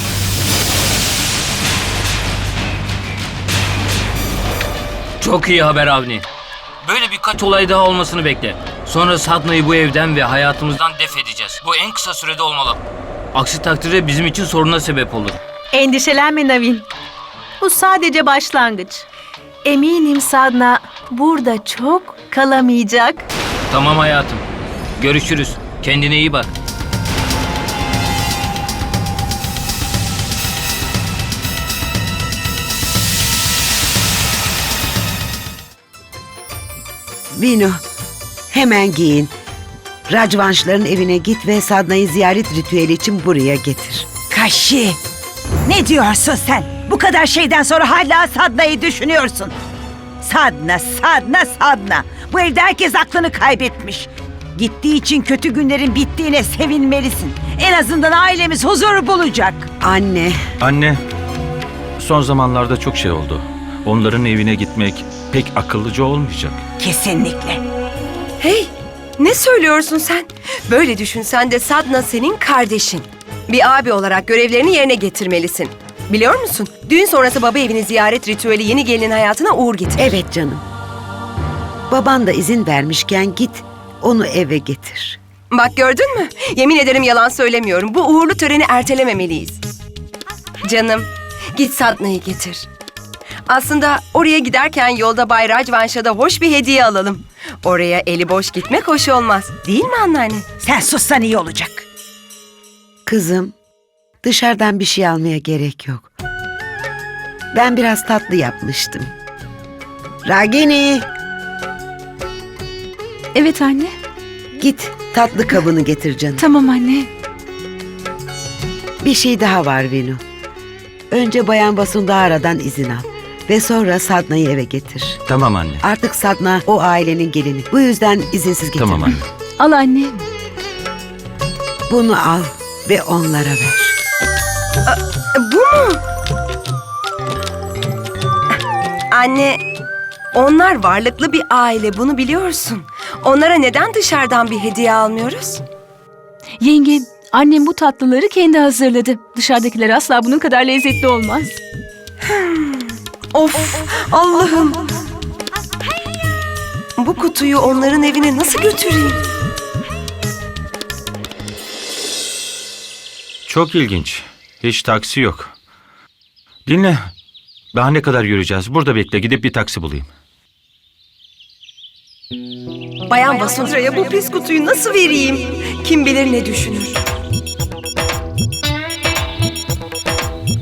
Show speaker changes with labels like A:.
A: Çok iyi haber Avni. Böyle birkaç olay daha olmasını bekle. Sonra Sadna'yı bu evden ve hayatımızdan def edeceğiz. Bu en kısa sürede olmalı. Aksi takdirde bizim için soruna sebep olur.
B: Endişelenme Navin. Bu sadece başlangıç. Eminim Sadna burada çok kalamayacak.
A: Tamam hayatım. Görüşürüz. Kendine iyi bak.
C: Vinu, hemen giyin. Rajvanşların evine git ve Sadna'yı ziyaret ritüeli için buraya getir.
D: Kaşi! Ne diyorsun sen? Bu kadar şeyden sonra hala Sadna'yı düşünüyorsun. Sadna, Sadna, Sadna. Bu evde herkes aklını kaybetmiş. Gittiği için kötü günlerin bittiğine sevinmelisin. En azından ailemiz huzur bulacak.
C: Anne,
E: Anne, son zamanlarda çok şey oldu. Onların evine gitmek pek akıllıca olmayacak.
D: Kesinlikle.
F: Hey, ne söylüyorsun sen? Böyle düşünsen de Sadna senin kardeşin. Bir abi olarak görevlerini yerine getirmelisin. Biliyor musun? Düğün sonrası baba evini ziyaret ritüeli yeni gelinin hayatına uğur getir.
C: evet canım. Baban da izin vermişken git onu eve getir.
F: Bak gördün mü? Yemin ederim yalan söylemiyorum. Bu uğurlu töreni ertelememeliyiz. Canım, git Sadna'yı getir. Aslında oraya giderken yolda Bay Rajvanş'a da hoş bir hediye alalım. Oraya eli boş gitmek hoş olmaz. Değil mi anneanne?
D: Sen sussan iyi olacak.
C: Kızım, dışarıdan bir şey almaya gerek yok. Ben biraz tatlı yapmıştım. Ragini,
G: Evet anne.
C: git tatlı kabını getir canım.
G: Tamam anne.
C: Bir şey daha var Vinu. Önce Bayan Basundahara'dan izin al. Ve sonra Sadna'yı eve getir.
E: Tamam anne.
C: Artık Sadna o ailenin gelini. Bu yüzden izinsiz getirme.
E: Tamam anne.
G: Al anne.
C: Bunu al ve onlara ver.
F: Bu mu? Anne, onlar varlıklı bir aile bunu biliyorsun. Onlara neden dışarıdan bir hediye almıyoruz?
G: Yenge, annem bu tatlıları kendi hazırladı. Dışarıdakiler asla bunun kadar lezzetli olmaz.
F: Of Allah'ım. Bu kutuyu onların evine nasıl götüreyim?
E: Çok ilginç. Hiç taksi yok. Dinle. Daha ne kadar yürüyeceğiz? Burada bekle. Gidip bir taksi bulayım.
F: Bayan Basundra'ya bu pis kutuyu nasıl vereyim? Kim bilir ne düşünür?